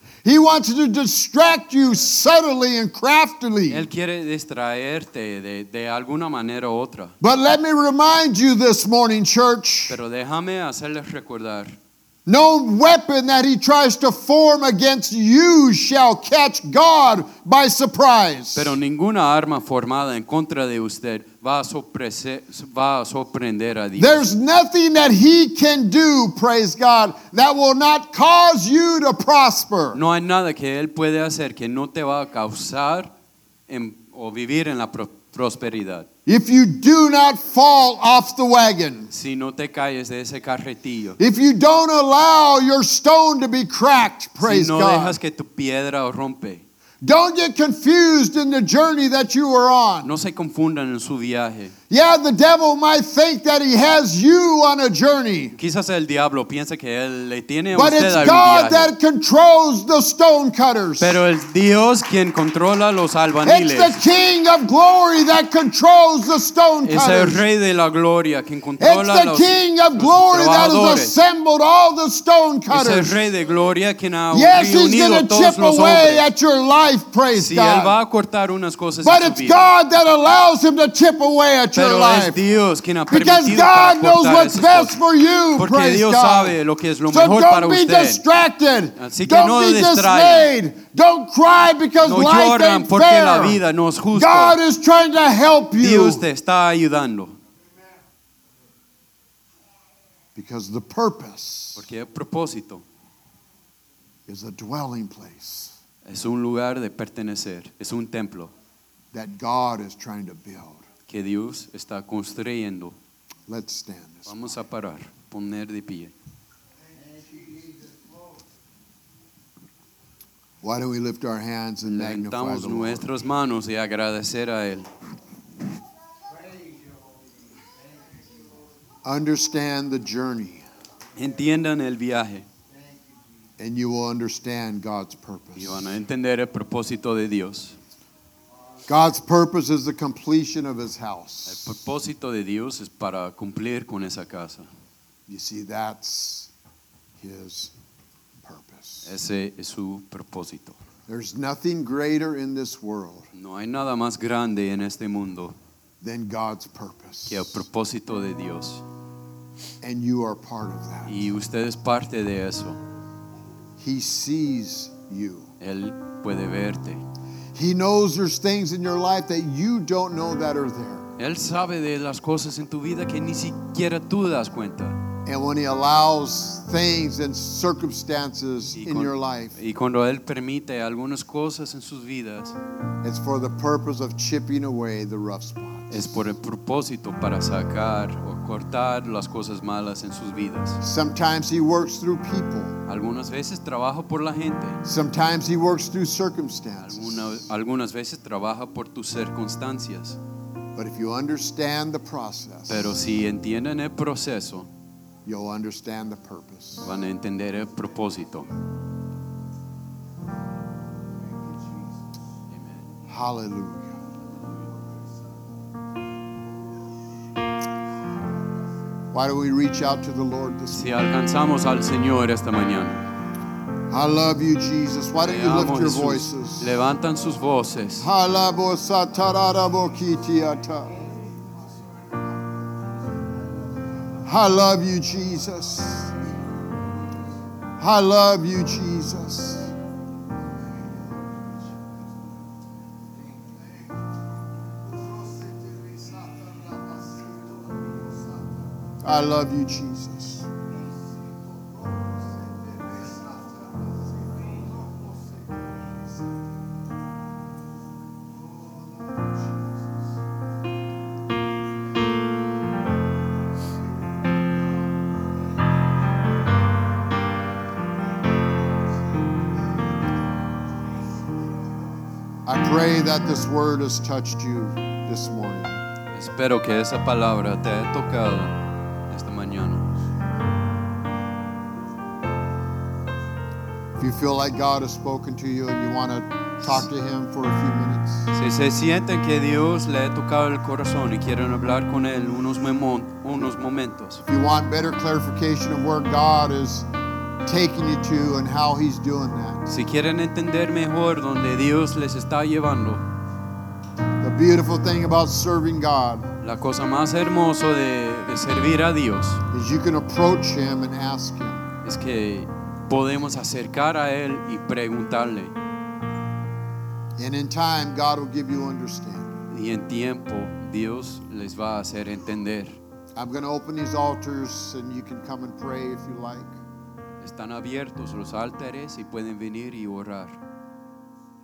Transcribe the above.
He wants to distract you subtly and craftily. Él quiere distraerte de, de alguna manera u otra. But let me remind you this morning, church. Pero déjame hacerles recordar, No weapon that he tries to form against you shall catch God by surprise. pero ninguna arma formada en contra de usted va a, sorprese- va a sorprender a Dios. There's nothing that he can do, praise God, that will not cause you to prosper. No hay nada que Él puede hacer que no te va a causar en- o vivir en la pro- prosperidad. If you do not fall off the wagon, Si no te caes de ese carretillo, if you don't allow your stone to be cracked, praise si no God. dejas que tu piedra rompe, Don't get confused in the journey that you are on. no se confundan en su viaje. Yeah, the devil might think that he has you on a journey. Quizás el diablo piensa que Él le tiene a But usted it's algún God viaje, that controls the stonecutters. pero es Dios quien controla los It's albañiles. the King of Glory that controls the Es el stonecutters. rey de la gloria quien It's controla the los King of Glory that has trabajadores. assembled all the Es el stonecutters. rey de gloria quien ha Yes, He's reunido going a to chip todos los away hombres. at your life, praise Si Él va God. a cortar unas cosas But en su it's vida, God that allows Him to chip away at your Pero es life. Dios quien ha Because permitido para God knows cortar what's esas best cosas. for you, Porque praise Dios God. sabe lo que es lo So mejor para don't be usted. distracted. Así que don't no be distraigan. dismayed. Don't cry because No life lloran ain't porque fair. la vida no es justa. God is trying to help you. Dios te está ayudando. Because the purpose Porque el propósito is a dwelling place Es un lugar de pertenecer, es un templo that God is trying to build. que Dios está construyendo. Let's stand this. Vamos a parar, poner de pie. Why don't we lift our hands and magnify Levantamos the Lord? nuestras manos y agradecer a Él. Understand the journey, Entiendan el viaje and you will understand God's purpose. y van a entender el propósito de Dios. God's purpose is the completion of His El house. propósito de Dios es para cumplir con esa casa. You see, that's His purpose. Ese es su propósito. There's nothing greater in this world No hay nada más grande en este mundo than God's purpose, que el propósito de Dios. and you are part of that. Y usted es parte de eso. He sees you. Él puede verte. He knows there's things in your life that you don't know that are there. Él sabe de las cosas en tu vida que ni siquiera tú das cuenta. And when He allows things and circumstances Y in con- your life, Y cuando Él permite algunas cosas en sus vidas, It's for the purpose of chipping away the rough spots. es por el propósito para sacar o cortar las cosas malas en sus vidas. Sometimes he works through people. Algunas veces trabaja por la gente, Sometimes he works through circumstances. alguna- algunas veces trabaja por tus circunstancias. But if you understand the process, Pero si entienden el proceso, you'll understand the purpose. van a entender el propósito. Hallelujah. Why don't we reach out to the Lord this Si alcanzamos al Señor esta mañana, morning? I love you, Jesus. Why don't te you amo, lift your Jesús. voices? levantan sus voces. I love you, Jesus. I love you, Jesus. I love you, Jesus. I pray that this word has touched you this morning. Espero que esa palabra te haya tocado esta mañana. If you feel like God has spoken to you and you want to talk to Him for a few minutes, Si se sienten que Dios le ha tocado el corazón y quieren hablar con Él unos, memo- unos momentos, if you want better clarification of where God is taking you to and how He's doing that, si quieren entender mejor donde Dios les está llevando, the beautiful thing about serving God la cosa más hermosa de, de servir a Dios is you can approach Him and ask Him. es que podemos acercar a Él y preguntarle. And in time, God will give you understanding. Y en tiempo Dios les va a hacer entender. I'm going to open these altars and you can come and pray if you like. Están abiertos los altares y pueden venir y orar.